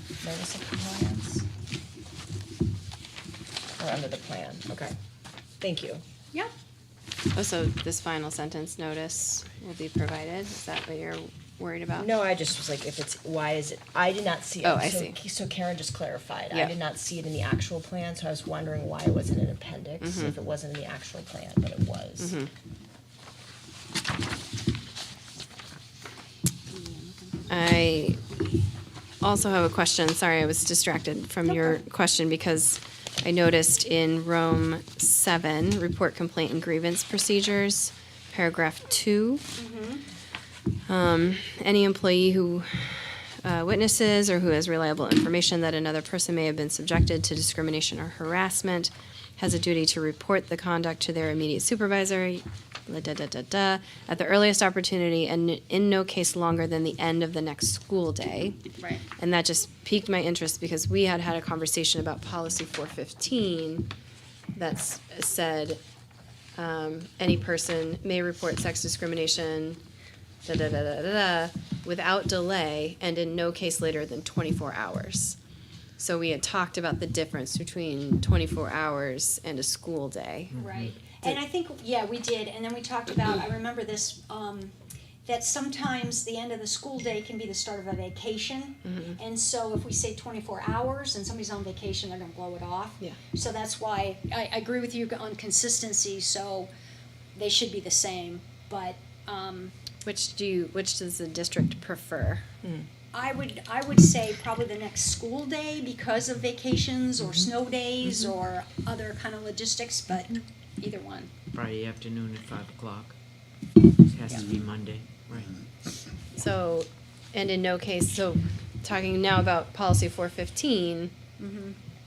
notice of compliance? Or under the plan, okay, thank you. Yep. Oh, so this final sentence notice will be provided, is that what you're worried about? No, I just was like, if it's, why is it, I did not see it. Oh, I So- see. So Karen just clarified, I Yeah. did not see it in the actual plan, so I was wondering why it wasn't an appendix, Mm-hmm. if it wasn't in the actual plan, but it was. I also have a question, sorry, I was distracted from your question because I noticed in Rome seven, report complaint and grievance procedures, paragraph two. Um, any employee who uh, witnesses or who has reliable information that another person may have been subjected to discrimination or harassment has a duty to report the conduct to their immediate supervisor, la da da da da, at the earliest opportunity and in no case longer than the end of the next school day. Right. And that just piqued my interest because we had had a conversation about policy 415 that's said um, any person may report sex discrimination da, da, da, da, da, da, without delay and in no case later than 24 hours. So we had talked about the difference between 24 hours and a school day. Right. And I think, yeah, we did, and then we talked about, I remember this, um, that sometimes the end of the school day can be the start of a vacation. Mm-hmm. And so if we say twenty-four hours and somebody's on vacation, they're gonna blow it off. Yeah. So that's why, I, I agree with you on consistency, so they should be the same, but, um, Which do you, which does the district prefer? I would, I would say probably the next school day because of vacations or snow days or other kind of logistics, but either one. Friday afternoon at five o'clock. Has to be Monday, right? So, and in no case, so talking now about policy 415,